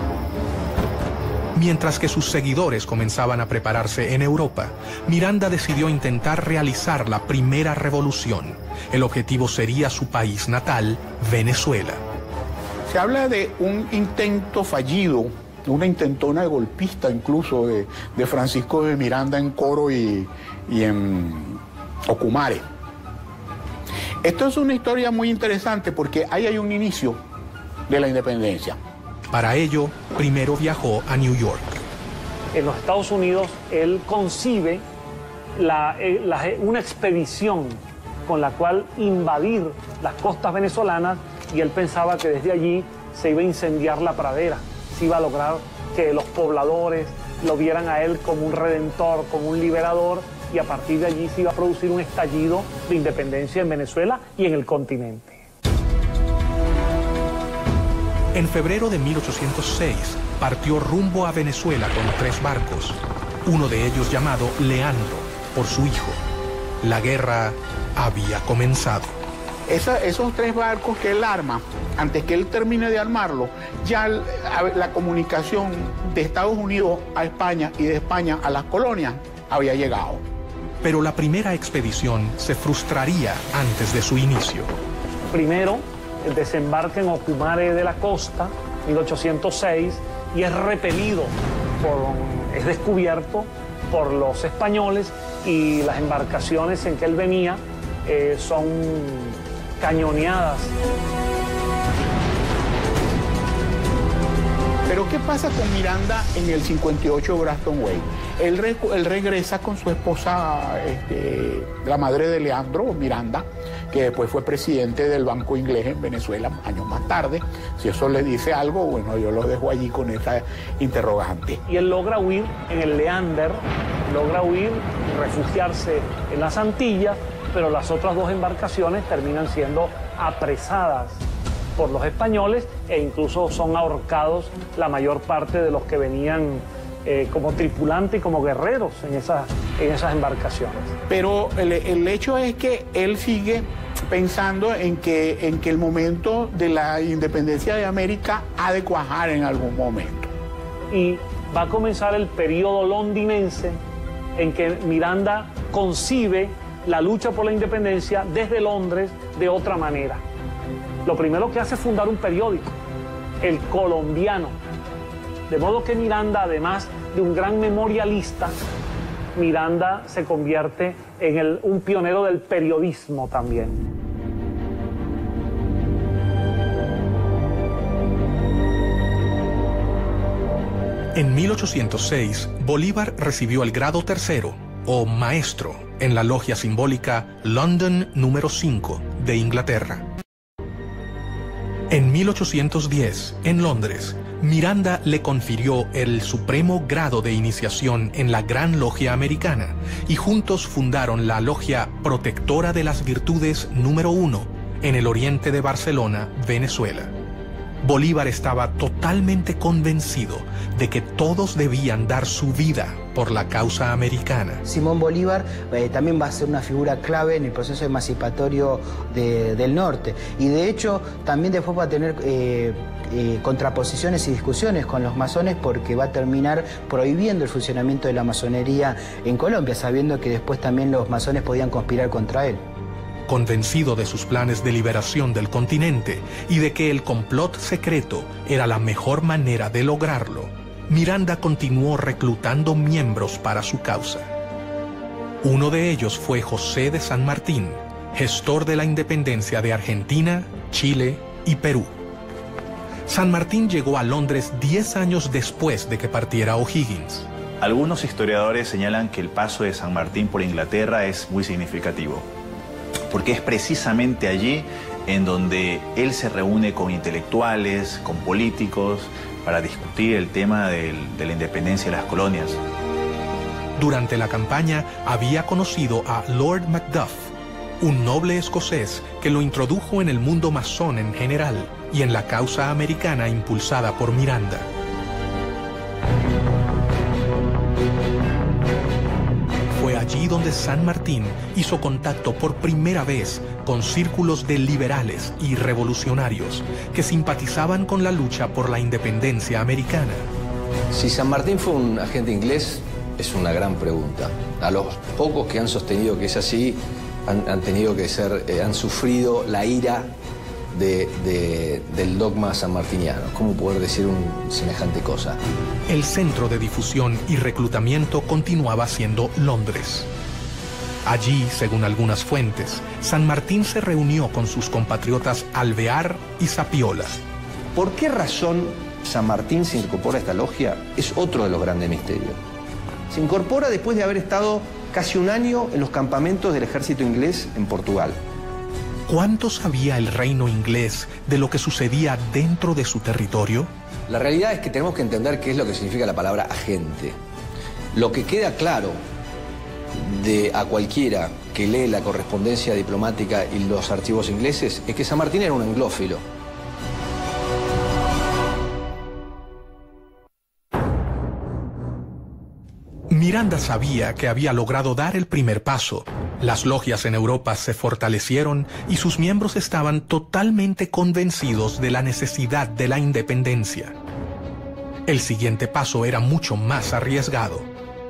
Mientras que sus seguidores comenzaban a prepararse en Europa, Miranda decidió intentar realizar la primera revolución. El objetivo sería su país natal, Venezuela. Se habla de un intento fallido una intentona golpista incluso de, Francisco de Miranda en Coro y, y en Ocumare. Esto es una historia muy interesante porque ahí hay un inicio de la independencia. Para ello, primero viajó a New York. En los Estados Unidos, él concibe eh, una expedición con la cual invadir las costas venezolanas y él pensaba que desde allí se iba a incendiar la pradera iba a lograr que los pobladores lo vieran a él como un redentor, como un liberador, y a partir de allí se iba a producir un estallido de independencia en Venezuela y en el continente. En febrero de 1806 partió rumbo a Venezuela con tres barcos, uno de ellos llamado Leandro, por su hijo. La guerra había comenzado. esos tres barcos que él arma antes que él termine de armarlo, ya la comunicación de Estados Unidos a España y de España a las colonias había llegado. Pero la primera expedición se frustraría antes de su inicio. Primero, el desembarque en Ocumare de la Costa, 1806, y es repelido, por, es descubierto por los españoles y las embarcaciones en que él venía eh, son cañoneadas. Pero ¿qué pasa con Miranda en el 58 Braston Way? Él, regresa con su esposa, este, la madre de Leandro, Miranda, que después fue presidente del Banco Inglés en Venezuela años más tarde. Si eso le dice algo, bueno, yo lo dejo allí con esa interrogante. Y él logra huir en el Leander, logra huir refugiarse en las Antillas, pero las otras dos embarcaciones terminan siendo apresadas por los españoles e incluso son ahorcados la mayor parte de los que venían eh, como tripulante y como guerreros en, en esas embarcaciones. Pero el, el, hecho es que él sigue pensando en que, en que el momento de la independencia de América ha de cuajar en algún momento. Y va a comenzar el periodo londinense en que Miranda concibe la lucha por la independencia desde Londres de otra manera. Lo primero que hace es fundar un periódico, El Colombiano. De modo que Miranda, además de un gran memorialista, Miranda se convierte en un pionero del periodismo también. En 1806, Bolívar recibió el grado tercero, o maestro, en la logia simbólica London número 5 de Inglaterra. En 1810, en Londres, Miranda le confirió el supremo grado de iniciación en la Gran Logia Americana y juntos fundaron la Logia Protectora de las Virtudes número 1 en el oriente de Barcelona, Venezuela. Bolívar estaba totalmente convencido de que todos debían dar su vida por la causa americana. Simón Bolívar eh, también va a ser una figura clave en el proceso emancipatorio del norte y de hecho también después va a tener eh, eh, contraposiciones y discusiones con los masones porque va a terminar prohibiendo el funcionamiento de la masonería en Colombia, sabiendo que después también los masones podían conspirar contra él convencido de sus planes de liberación del continente y de que el complot secreto era la mejor manera de lograrlo, Miranda continuó reclutando miembros para su causa. Uno de ellos fue José de San Martín, gestor de la independencia de Argentina, Chile y Perú. San Martín llegó a Londres 10 años después de que partiera O'Higgins. Algunos historiadores señalan que el paso de San Martín por Inglaterra es muy significativo porque es precisamente allí en donde él se reúne con intelectuales, con políticos, para discutir el tema de la independencia de las colonias. Durante la campaña había conocido a Lord Macduff, un noble escocés que lo introdujo en el mundo masón en general y en la causa americana impulsada por Miranda. Donde San Martín hizo contacto por primera vez con círculos de liberales y revolucionarios que simpatizaban con la lucha por la independencia americana. Si San Martín fue un agente inglés, es una gran pregunta. A los pocos que han sostenido que es así, han, tenido que ser, eh, han sufrido la ira del dogma sanmartiniano. ¿Cómo poder decir un semejante cosa? El centro de difusión y reclutamiento continuaba siendo Londres. Allí, según algunas fuentes, San Martín se reunió con sus compatriotas Alvear y Sapiola. ¿Por qué razón San Martín se incorpora a esta logia? Es otro de los grandes misterios. Se incorpora después de haber estado casi un año en los campamentos del ejército inglés en Portugal. ¿Cuánto sabía el reino inglés de lo que sucedía dentro de su territorio? La realidad es que tenemos que entender qué es lo que significa la palabra agente. Lo que queda claro de a cualquiera que lee la correspondencia diplomática y los archivos ingleses es que San Martín era un anglófilo. Miranda sabía que había logrado dar el primer paso. Las logias en Europa se fortalecieron y sus miembros estaban totalmente convencidos de la necesidad de la independencia. El siguiente paso era mucho más arriesgado.